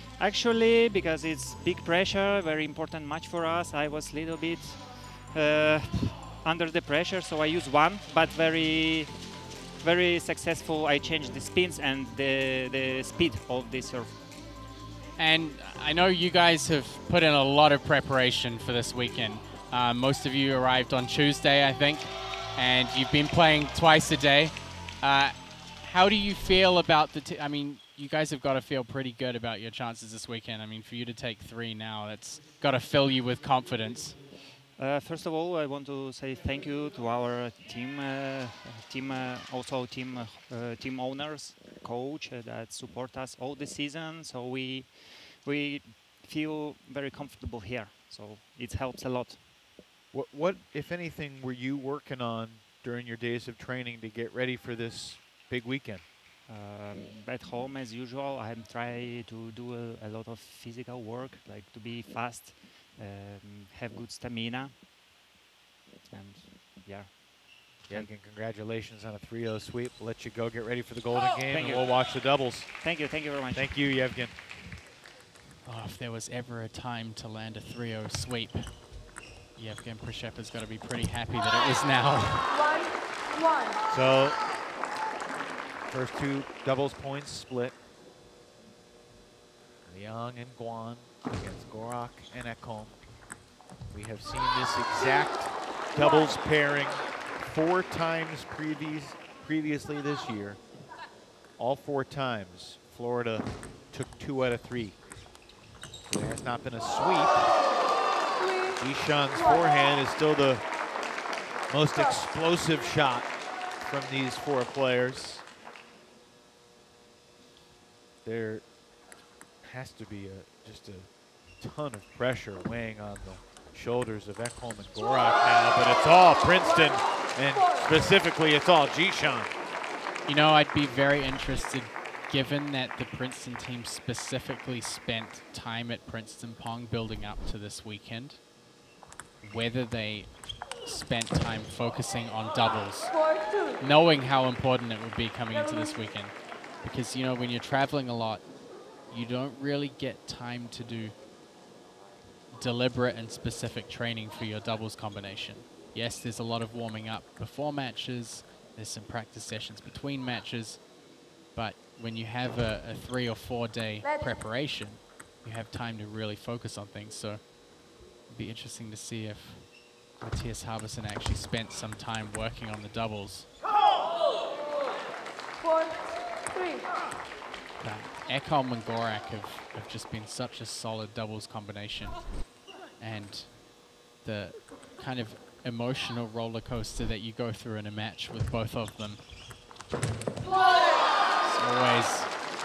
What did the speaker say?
Actually, because it's big pressure, very important match for us, I was a little bit uh, under the pressure, so I use one, but very, very successful. I changed the spins and the, the speed of the serve. And I know you guys have put in a lot of preparation for this weekend. Uh, most of you arrived on Tuesday, I think, and you've been playing twice a day. Uh, how do you feel about the? T- I mean, you guys have got to feel pretty good about your chances this weekend. I mean, for you to take three now, that's got to fill you with confidence. Uh, first of all, I want to say thank you to our team, uh, team uh, also team uh, team owners, coach that support us all the season. So we we feel very comfortable here. So it helps a lot. What, what, if anything, were you working on during your days of training to get ready for this big weekend? Um, at home, as usual, I'm trying to do a, a, lot of physical work, like to be fast, um, have good stamina, and yeah. Yeah, again, congratulations on a 3-0 sweep. We'll let you go get ready for the golden game, and you. we'll watch the doubles. Thank you. Thank you very much. Thank you, Yevgen. Oh, if there was ever a time to land a 3-0 sweep, Yevgen Pryshchepa's got to be pretty happy that it was now. One, one. So, first two doubles points split. Liang and Guan against Gorak and Ekholm. We have seen this exact doubles pairing four times previous, previously this year. All four times, Florida took two out of three. So there has not been a sweep. Jishan's forehand is still the most explosive shot from these four players. There has to be a, just a ton of pressure weighing on the shoulders of Ekholm and Gorak now, but it's all Princeton, and specifically it's all Jishan. You know, I'd be very interested, given that the Princeton team specifically spent time at Princeton Pong building up to this weekend, whether they spent time focusing on doubles, knowing how important it would be coming into this weekend. Because, you know, when you're traveling a lot, you don't really get time to do deliberate and specific training for your doubles combination. Yes, there's a lot of warming up before matches, there's some practice sessions between matches, when you have a, a three or four day preparation, you have time to really focus on things. So it'd be interesting to see if Matthias Harbison actually spent some time working on the doubles. Four, three. But Ekholm and Gorak have, have just been such a solid doubles combination. And the kind of emotional roller coaster that you go through in a match with both of them. Always